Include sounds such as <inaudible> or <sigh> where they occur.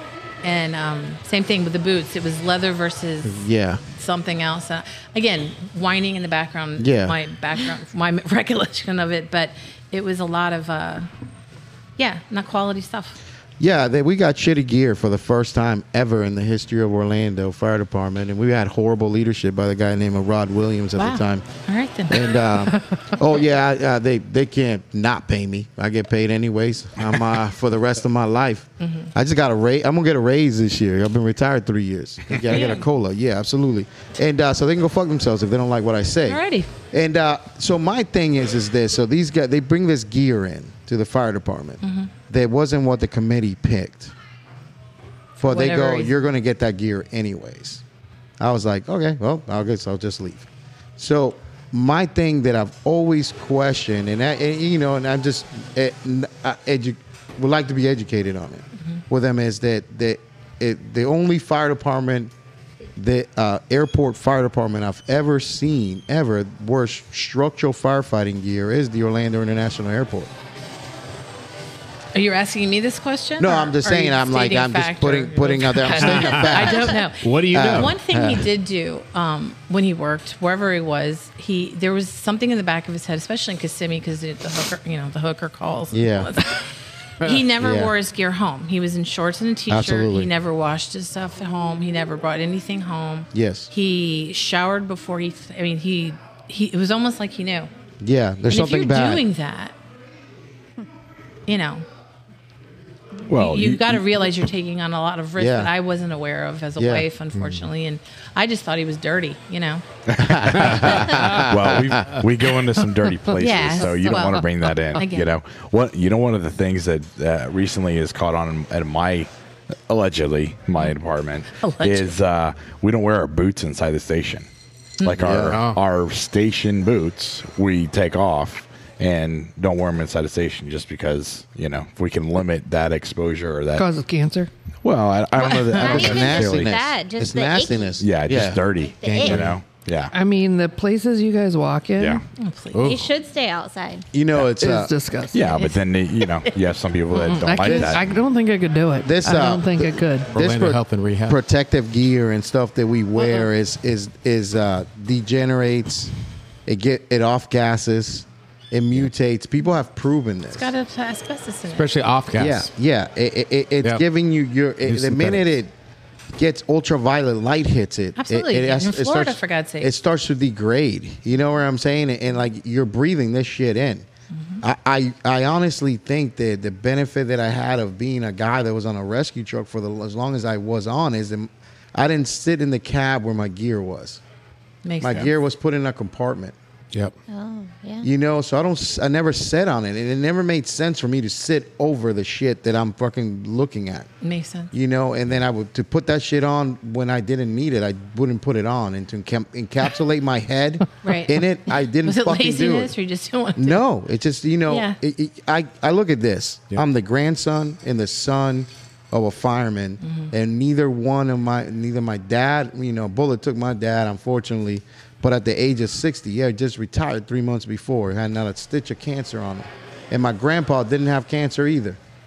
And um, same thing with the boots. It was leather versus yeah. something else. Uh, again, whining in the background. Yeah. My background, my <laughs> recollection of it, but it was a lot of, uh, yeah, not quality stuff. Yeah, they, we got shitty gear for the first time ever in the history of Orlando Fire Department, and we had horrible leadership by the guy named Rod Williams at the time. All right then. And uh, oh yeah, I, uh, they they can't not pay me. I get paid anyways. I'm uh, for the rest of my life. I just got a raise. I'm gonna get a raise this year. I've been retired three years. Yeah, I get a cola. Yeah, absolutely. And uh, so they can go fuck themselves if they don't like what I say. Alrighty. And uh, so my thing is, is this. So these guys, they bring this gear in to the fire department. That wasn't what the committee picked. For they Whatever go, reason. you're going to get that gear anyways. I was like, okay, well, I guess I'll just leave. So my thing that I've always questioned, and, I, and, you know, and I'm just eh, n- I edu- would like to be educated on it Mm-hmm. with them is that that it, the only fire department, the uh, airport fire department I've ever seen ever wear s- structural firefighting gear is the Orlando International Airport. Are you asking me this question? No, or I'm just are you saying, I'm like, stating I'm just fact putting- or- putting out there- I'm stating Uh, a <laughs> I fact. don't know. What do you know? One thing he did do um, when he worked, wherever he was, he there was something in the back of his head, especially in Kissimmee, because the hooker, you know, the hooker calls. and all Yeah. <laughs> that. he never Yeah. wore his gear home. He was in shorts and a t-shirt. Absolutely. He never washed his stuff at home. He never brought anything home. Yes. He showered before he. I mean, he he. It was almost like he knew. Yeah, there's And if something you're bad. doing that, you know, Well, Oh, you, got to realize you're taking on a lot of risk Yeah. that I wasn't aware of as a Yeah. Mm. wife, unfortunately, and I just thought he was dirty. You know, well, <laughs> we we go into some dirty places, Yes, so you don't want well, to bring that in. again. You know what? You know, one of the things that uh, recently has caught on at my allegedly my department Allegedly. is uh, we don't wear our boots inside the station. Mm-hmm. Like our Yeah. our station boots, we take off and don't wear them inside the station just because you know if we can limit that exposure or that. Causes cancer. Well, I, I don't know that. I Not don't <laughs> even just know necessarily- that, just it's the nastiness. Yeah, just dirty. The ick. You know. Yeah. Uh-huh. I mean, the places you guys walk in Yeah. Oh, please. You should stay outside. You know, it's is uh, disgusting. Yeah, but then you know you have some people that don't I, like could, that. I don't think I could do it. This, I uh, don't think I could. Orlando Health and Rehab. protective gear and stuff that we wear is is is uh, degenerates. It get it off gases. It mutates. People have proven this. got a- asbestos in it. especially off gas. Yeah, yeah. It, it, it- it's Yeah. giving you your it, the synthetics. minute it gets ultraviolet light hits it. it- Absolutely. It, has- In it Florida, starts, for God's sake. it starts to degrade. You know what I'm saying? And, like you're breathing this shit in. Mm-hmm. I, I I honestly think that the benefit that I had of being a guy that was on a rescue truck for the as long as I was on is that I didn't sit in the cab where my gear was. Makes My sense. gear was put in a compartment. Yep. Oh, yeah. You know, so I don't, s- I never sat on it, and it never made sense for me to sit over the shit that I'm fucking looking at. makes sense. You know, and then I would to put that shit on when I didn't need it. I wouldn't put it on, and to encap- encapsulate my head <laughs> Right. in it, I didn't Was it fucking do laziness it. or you just don't want to? No, it's just you know, Yeah. it, it- I I look at this. Yeah. I'm the grandson and the son of a fireman, Mm-hmm. and neither one of my neither my dad, you know, Bullet took my dad, unfortunately, but at the age of 60, yeah, just retired three months before, had not a stitch of cancer on him, and my grandpa didn't have cancer either.